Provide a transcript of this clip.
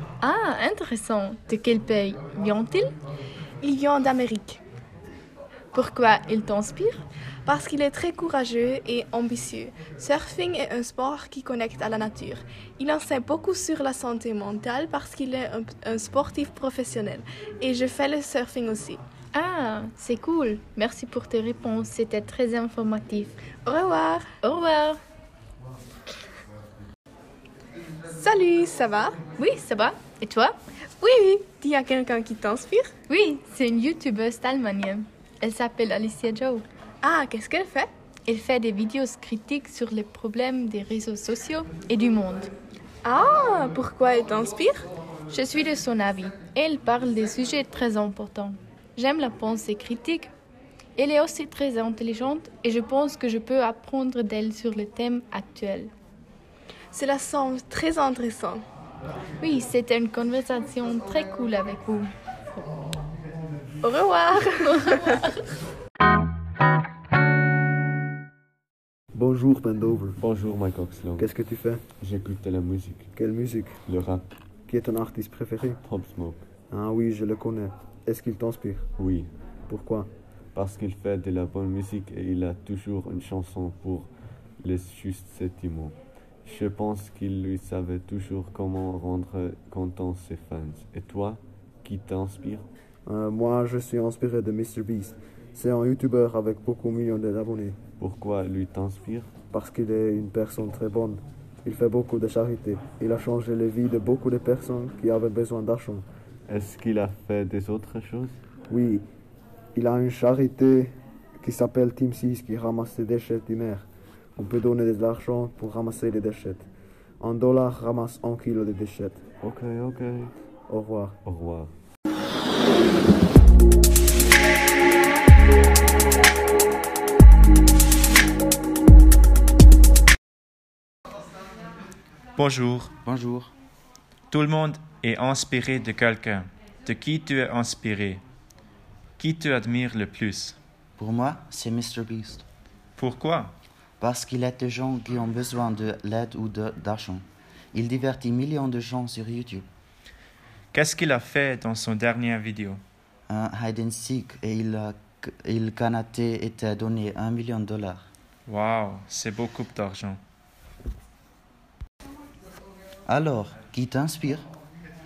Ah, intéressant. De quel pays vient-il Il vient d'Amérique Pourquoi il t'inspire parce qu'il est très courageux et ambitieux. Surfing est un sport qui connecte à la nature. Il en sait beaucoup sur la santé mentale parce qu'il est un, un sportif professionnel. Et je fais le surfing aussi. Ah, c'est cool. Merci pour tes réponses. C'était très informatif. Au revoir. Au revoir. Salut, ça va Oui, ça va. Et toi Oui, oui. Tu y a quelqu'un qui t'inspire Oui, c'est une youtubeuse allemande. Elle s'appelle Alicia Joe. Ah, qu'est-ce qu'elle fait Elle fait des vidéos critiques sur les problèmes des réseaux sociaux et du monde. Ah, pourquoi elle t'inspire Je suis de son avis. Elle parle des sujets très importants. J'aime la pensée critique. Elle est aussi très intelligente et je pense que je peux apprendre d'elle sur le thème actuel. Cela semble très intéressant. Oui, c'était une conversation très cool avec vous. Au revoir. Bonjour Pendover, Bonjour Michael Oxlong, qu'est-ce que tu fais j'écoute de la musique, Quelle musique le rap, Qui est ton artiste préféré Pop Smoke. Ah oui, je le connais. Est-ce qu'il t'inspire Oui, Pourquoi parce qu'il fait de la bonne musique et il a toujours une chanson pour les justes sentiments. Je pense qu'il lui savait toujours comment rendre contents ses fans. Et toi, qui t'inspire Euh, Moi, je suis inspiré de Mr Beast. C'est un youtubeur avec beaucoup de millions d'abonnés. Pourquoi lui t'inspire Parce qu'il est une personne très bonne. Il fait beaucoup de charité. Il a changé les vies de beaucoup de personnes qui avaient besoin d'argent. Est-ce qu'il a fait des autres choses Oui, il a une charité qui s'appelle Team 6 qui ramasse les déchets du mer. On peut donner de l'argent pour ramasser les déchets. Un dollar ramasse un kilo de déchets. Ok, ok. Au revoir. Au revoir. Bonjour. Bonjour. Tout le monde est inspiré de quelqu'un. De qui tu es inspiré Qui tu admires le plus Pour moi, c'est Mr. Beast. Pourquoi Parce qu'il aide des gens qui ont besoin de l'aide ou de- d'argent. Il divertit millions de gens sur YouTube. Qu'est-ce qu'il a fait dans son dernière vidéo Un hide and seek et il a il canaté et a donné un million de dollars. Wow, c'est beaucoup d'argent. Alors, qui t'inspire